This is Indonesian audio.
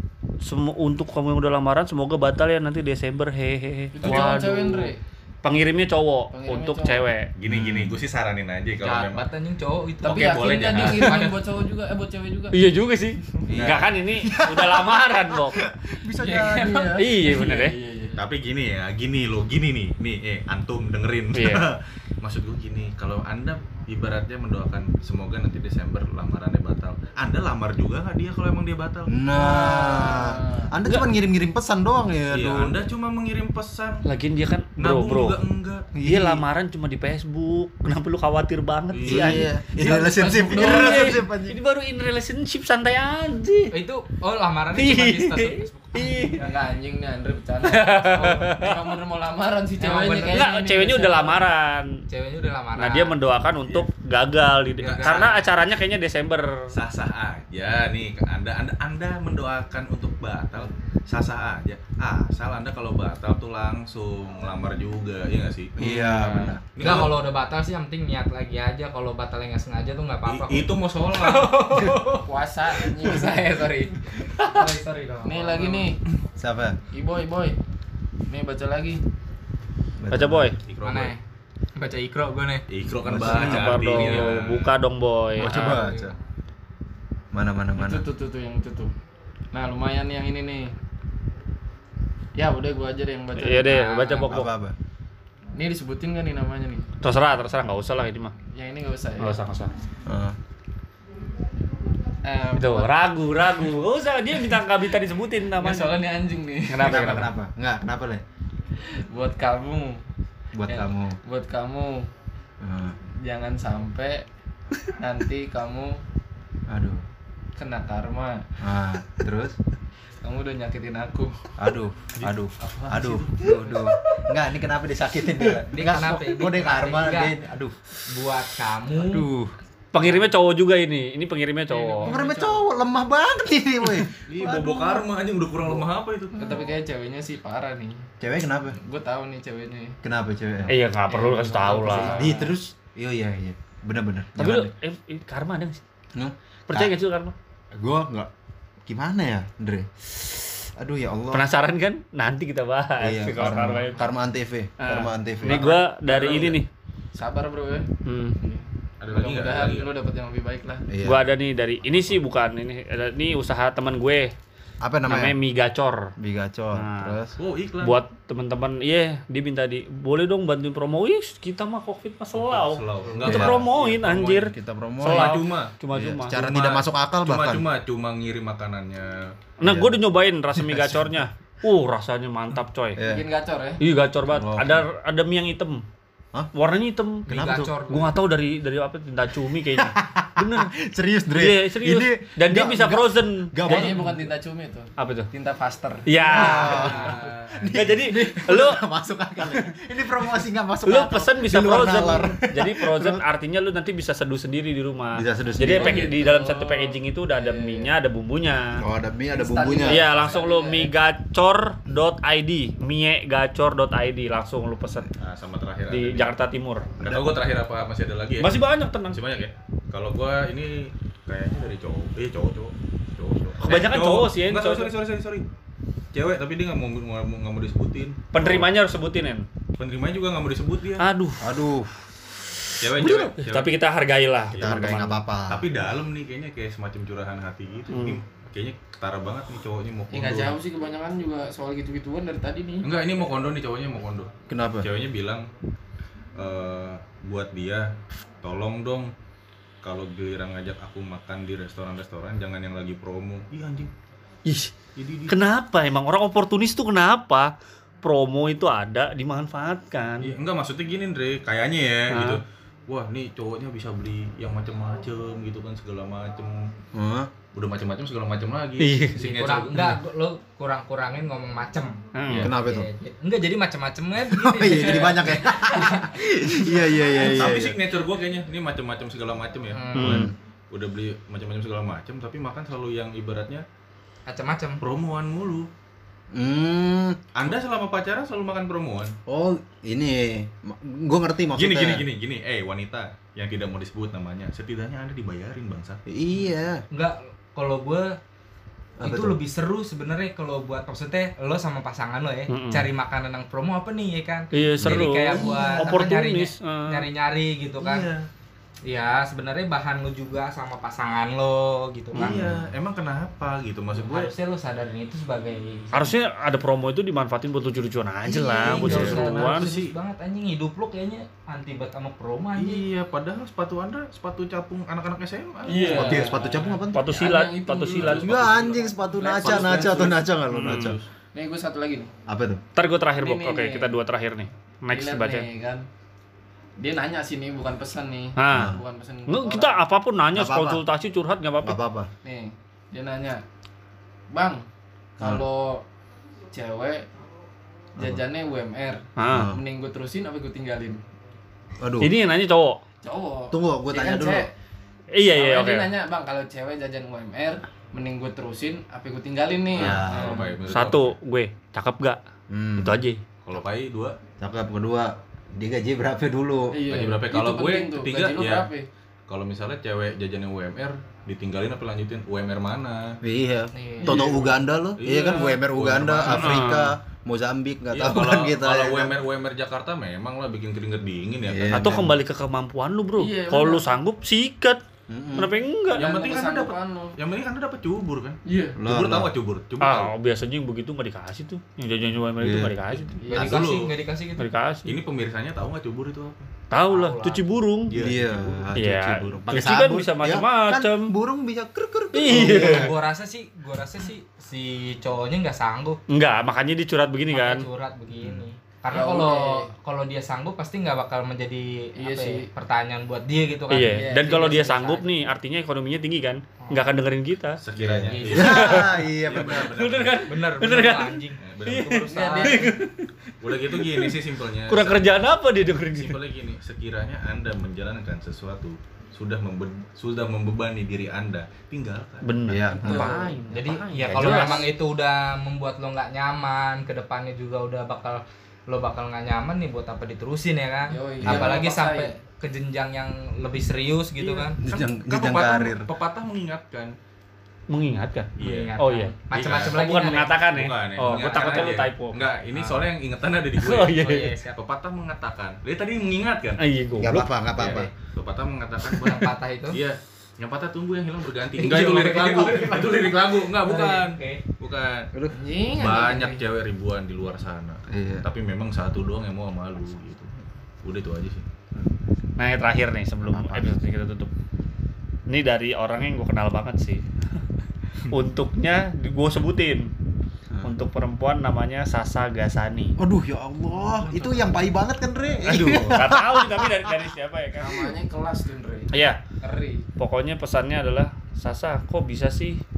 Semu- untuk kamu yang udah lamaran semoga batal ya nanti Desember hehehe Itu cowok cewek Andre. pengirimnya cowok Pengirimnya untuk cowok. cewek Gini gini, gue sih saranin aja kalau Jahat memang banget anjing cowok itu. Oke, Tapi boleh, kan akhirnya dia jangan. kirimin buat cowok juga, eh buat cewek juga. iya juga sih Iya. enggak kan ini udah lamaran Bok Bisa Iya, jadi ya. iya bener ya Iya, iya. Tapi gini ya, gini loh, gini nih, nih, eh, antum dengerin. Iya. Maksud gue gini, kalau anda ibaratnya mendoakan semoga nanti Desember lamarannya batal, anda lamar juga nggak dia kalau emang dia batal? Hmm. Nah, Anda cuma ngirim-ngirim pesan doang ya, Iya, Dul. anda cuma mengirim pesan, lagian dia kan bro nabung bro juga enggak. dia lamaran cama di Facebook kenapa lu khawatir banget sih Iya. anjing? Ini relationship, ini Iya, relationship anjing. ini baru in relationship santai aja Iya. Itu oh lamaran cuma Iya. di status Facebook. Ya enggak anjing nih Andre bercanda. Emang bener mau lamaran si ceweknya Emang bener. kayaknya. Enggak, nih, Iya. ceweknya udah biasa. lamaran. Ceweknya udah lamaran. Nah, dia mendoakan untuk gagal di Gagal. karena acaranya kayaknya Desember. Sah-sah aja nih, anda, anda, anda mendoakan untuk batal, sah-sah aja. Asal anda kalau batal tuh langsung lamar juga, iya nggak sih? Iya, benar. Enggak kalau udah batal sih yang penting niat lagi aja kalau batalnya nggak sengaja tuh nggak apa-apa. I- itu mau sholat. puasa anjing. saya sorry. sorry sorry dong. Nih lagi nih, Siapa? Iboy, Boy. Nih baca lagi. Baca boy. Ikro, Mana boy. ya? Baca ikro gue nih. Ikro kan Baca, baca Sabar dong, artinya. buka dong boy. Baca, Ah. baca. Oh, Mana mana mana. Itu tuh, tuh tuh yang itu tuh. Nah, lumayan yang ini nih. Ya udah gua aja deh yang baca. Iya deh, baca bok bok. Apa apa? Ini disebutin kan nih namanya nih. Terserah, terserah nggak usah lah ini mah. Yang ini enggak usah ya. Nggak usah, nggak usah. Heeh. Eh, Itu Gitu. ragu, ragu. Nggak usah, dia minta nggak minta disebutin Nah, namanya. soalnya nih anjing nih. Kenapa? Kenapa kenapa? kenapa? Eh. Enggak, kenapa, Le? buat kamu, Buat Ya. kamu. Eh, buat kamu Heeh. jangan sampai nanti kamu Aduh. kena karma. Ah, terus? Kamu udah nyakitin aku. Aduh, aduh, aduh, aduh, aduh. Enggak, ini kenapa disakitin dia? Ini Enggak, kenapa? Gue Ini deh karma, kenapa? deh. Aduh, Buat kamu. aduh. Pengirimnya cowok juga ini. Ini pengirimnya cowok. Karena cowok lemah banget ini, woi. Ih, bobo karma anjing udah kurang lemah apa itu? Eh, Tapi kayak ceweknya sih parah nih. Cewek kenapa? Gue tahu nih ceweknya. Kenapa cewek? Eh ya nggak perlu kasih tahu lah. Di terus. Iya, iya, iya. Bener-bener. Tapi lu, eh, eh, karma ada nggak sih? Percaya Ah. percaya nggak sih lu karma? Gue enggak gimana ya, Andre? Aduh ya Allah. Penasaran kan? Nanti kita bahas. Iya, kalau karma, karma itu. Eh, karma antv, karma antv. Ini gua dari ini nih. Sabar bro ya. Hmm. Ada lagi nggak? Ada Mudah-mudahan gitu. lagi nggak? lu dapet yang lebih baik lah. Iya. Gua ada nih dari ini sih bukan ini ada- ini usaha teman gue. apa namanya namanya, mie gacor bigacor Nah. terus Oh iklan. buat teman-teman iya dia minta di boleh dong bantuin promo Ih, kita mah covid mah selau Slow. Enggak, kita Iya. promoin anjir kita promo Soal ya. Cuma-cuma. Iya, cuma-cuma secara tidak masuk akal bahkan Cuma-cuma cuma ngirim makanannya. nah Iya. gue udah nyobain rasa mie gacornya uh rasanya mantap coy Iya. Bikin gacor ya. Ih gacor banget. Wow. Ada ada mie yang hitam. Hah? Warnanya hitam. Kenapa tuh? Gacor. Gua nggak tahu dari dari apa tinta cumi kayaknya. Bener. serius Dre Iya, serius. ini Dan dia nggak- bisa nggak- frozen. Eh, nggak Kayaknya boleh Iya. bukan tinta cumi tuh. Apa tuh? Tinta faster. Ya. Nggak, jadi lu Nggak masuk akal ya. ini promosi nggak masuk lu akal. pesen bisa Di luar frozen. nalar. Jadi frozen artinya lu nanti bisa seduh sendiri di rumah. Bisa seduh Jadi sendiri. pack- Oh, gitu. di dalam satu packaging itu udah ada mie-nya, ada bumbunya. oh ada mie ada Instan bumbunya juga. Iya, langsung lu miegacor.id, miegacor.id langsung lu pesen Nah, sama terakhir di Iya. ada Jakarta Timur. nih. Nggak tahu gue terakhir apa masih ada lagi ya? Masih banyak tenang. Masih banyak ya. Kalau gue ini kayaknya dari cowok. Eh cowok cowok. Cowok, cowok. Kebanyakan Eh, cowok sih, ya, Nggak, cowok. sorry, sorry, sorry, sorry. Cewek tapi dia nggak mau nggak mau, nggak mau disebutin. Penerimanya harus sebutin, En. Penerimanya juga nggak mau disebut dia. Aduh. aduh Cewek, cewek, cewek. Tapi kita hargailah. Iya. kita hargain nggak apa-apa tapi dalam nih kayaknya kayak semacam curahan hati gitu. Ini kayaknya ketara banget nih cowoknya mau Ya kondo. nggak jauh sih kebanyakan juga soal gitu-gituan dari tadi nih. Enggak, ini mau kondo nih cowoknya mau kondo. kenapa Ceweknya bilang eh buat dia tolong dong kalau giliran ngajak aku makan di restoran-restoran jangan yang lagi promo. Ih anjing. Ih, Ini dia. kenapa emang orang oportunis tuh kenapa? Promo itu ada dimanfaatkan. Iya, enggak maksudnya gini, Dre. Kayaknya ya Hah? gitu. Wah, nih cowoknya bisa beli yang macem-macem gitu kan segala macem. Hah? Udah macem-macem segala macem lagi. Iya. Signature- kurang enggak lo kurang kurangin ngomong macem Hmm. kenapa itu Ya, enggak jadi macem-macem iya. kan oh iya jadi banyak ya iya iya iya iya Tapi iya. signature gua kayaknya ini macem-macem segala macem ya. Hmm. Udah beli macem-macem segala macem, tapi makan selalu yang ibaratnya macem-macem promoan mulu. hmm Anda selama pacaran selalu makan promoan. oh ini gue ngerti Gini maksudnya gini gini gini, eh wanita yang tidak mau disebut namanya, setidaknya Anda dibayarin bangsa. iya enggak kalau gue Apa itu tuh? lebih seru sebenarnya kalau buat maksudnya lo sama pasangan lo ya Mm-mm. cari makanan yang promo apa nih ya kan Iya, jadi seru. kayak buat apa, Oportunis. nyari- eh. nyari-nyari gitu kan Iya, ya sebenarnya bahan lo juga sama pasangan lo gitu kan iya. Emang kenapa gitu maksud gue? harusnya lo sadarin itu sebagai Harusnya ada promo itu dimanfaatin buat lucu-lucuan aja lah, Iya, nah, buat nggak usah seru-seruan. narsis sih. banget anjing hidup lo kayaknya anti banget sama promo anjing Iya, padahal sepatu Anda sepatu capung anak-anak SMA. Iya. sepatu sepatu capung apa Sepatu Ada silat, yang itu. sepatu silat. Enggak anjing sepatu naca, Lepas, naca lepas. atau naca nggak lo naca? Nih gue satu lagi nih. Apa tuh? Ntar gue terakhir, Ini, Bob. ini, Oke, ini. kita dua terakhir nih. Next Dilihat baca. nih, kan. Dia nanya sih nih bukan pesan nih. Nah. Bukan pesan. Nggak, orang. kita apapun nanya, Nggak apa-apa. konsultasi, curhat, nggak Gak apa-apa. apa-apa. Nih, dia nanya, "Bang, Ah. kalau cewek jajannya UMR, Ah. Apa? mending gue terusin apa gue tinggalin?" Aduh. Ini yang nanya cowok. Cowok. Tunggu, gue Dia tanya kan dulu. cewek. Iya, iya, Awalnya oke. Dia Nah, nanya, "Bang, kalau cewek jajan UMR, mending gue terusin apa gue tinggalin nih?" Ya. Nah, Kalau baik, menurut Satu, gue cakep gak? Hmm. Itu aja. lo. Kalau pai dua, Cakep kedua, dia gaji berapa dulu? Iya. Gaji berapa? Itu Kalau gue penting tuh, ketiga, gaji lu ya. berapa? kalau misalnya cewek jajannya UMR, ditinggalin apa lanjutin? UMR mana? Iya. Nih. Toto Uganda lo? Iya Iya. kan UMR Uganda, Uganda. Afrika, Mozambik nggak Iya, tahu kalau kan kita. kalau ya kan? UMR UMR Jakarta memang lah bikin keringet dingin ya. Iya. kan? Atau Dan- kembali ke kemampuan lu, Bro. Iya, Ya. Kalau benar. lu sanggup sikat. Mm-mm. Kenapa enggak? Yang Dan penting kan kesanggupan dapat. lu. Yang penting anda dapat cubur kan? Iya. Lah, cubur lah. tahu nggak cubur? Cubur tahu. Ah, biasanya yang begitu nggak dikasih tuh. Yang jajan cuma itu Iya. nggak dikasih tuh. Nggak Nah, dikasih dulu. nggak dikasih gitu Nggak dikasih. Ini pemirsanya tahu nggak cubur itu apa? Tahu lah, Tahu lah. cuci burung. Iya. Iya. Iya. cuci burung. Pakai Cuci kan sabun, bisa ya macam-macam. Kan burung bisa Oh, ker ker. ker. Iya. gue rasa sih gue rasa sih si cowoknya nggak sanggup Enggak, makanya dia curhat begini kan. Pakai Hmm. curhat begini karena Ya kalau udah. kalau dia sanggup pasti nggak bakal menjadi Iya apa ya, sih. pertanyaan buat dia gitu kan Iya. Iya, Dan iya, kalau dia biasa-biasa sanggup aja. nih, artinya ekonominya tinggi kan. Nggak akan dengerin kita. Sekiranya. Iya. Iya. Ah, iya benar. Bener kan? bener Bener bener, kan? anjing Eh, bener. Iya, Perusahaan. dia- Udah gitu gini sih simpelnya. Kurang kerjaan apa dia dengerin kita? Simpelnya gini, sekiranya anda menjalankan sesuatu sudah membe- sudah membebani diri anda, tinggalkan. Bener. Iya. Ngapain? jadi Ngapain? ya Nggak kalau jelas. memang itu udah membuat lo nggak nyaman kedepannya juga udah bakal lo bakal nggak nyaman nih buat apa diterusin ya kan Yoi. apalagi Jangan sampai dipaksain. ke jenjang yang lebih serius gitu Iya. kan Jenjang- jenjang pepatah- karir. Pepatah mengingatkan. mengingatkan. Iya. Oh, iya. macam-macam Iya. lagi Bukan kan, ya? mengatakan ya. Bukan, ya. Oh, gue Mengingatkan takutnya lu aja. typo. Enggak, ini Ah. soalnya yang ingetan ada di gue. Oh iya. oh iya siapa Pepatah mengatakan. Dia tadi mengingatkan. Ah, Iya, Gak goblok. apa-apa, gak apa-apa. Iya, Pepatah mengatakan yang patah itu Iya, Yang patah tumbuh yang hilang berganti. Iya, Enggak itu lirik makanya. lagu. itu lirik lagu. Enggak bukan. Oke. Bukan. Anjing, anjing, Banyak anjing. cewek ribuan di luar sana. Iya. Tapi memang satu doang yang mau sama lu gitu. Udah itu aja sih. Nah yang terakhir nih sebelum Apa? episode ini kita tutup. Ini dari orang yang gue kenal banget sih. Untuknya gue sebutin. Hmm. Untuk perempuan namanya Sasa Gasani. Aduh ya Allah, itu yang pai banget kan Re? Aduh, nggak tahu nih, tapi dari, dari siapa ya kan? Namanya kelas tuh, Ndre. Iya, Ngeri. pokoknya pesannya adalah Sasa, kok bisa sih?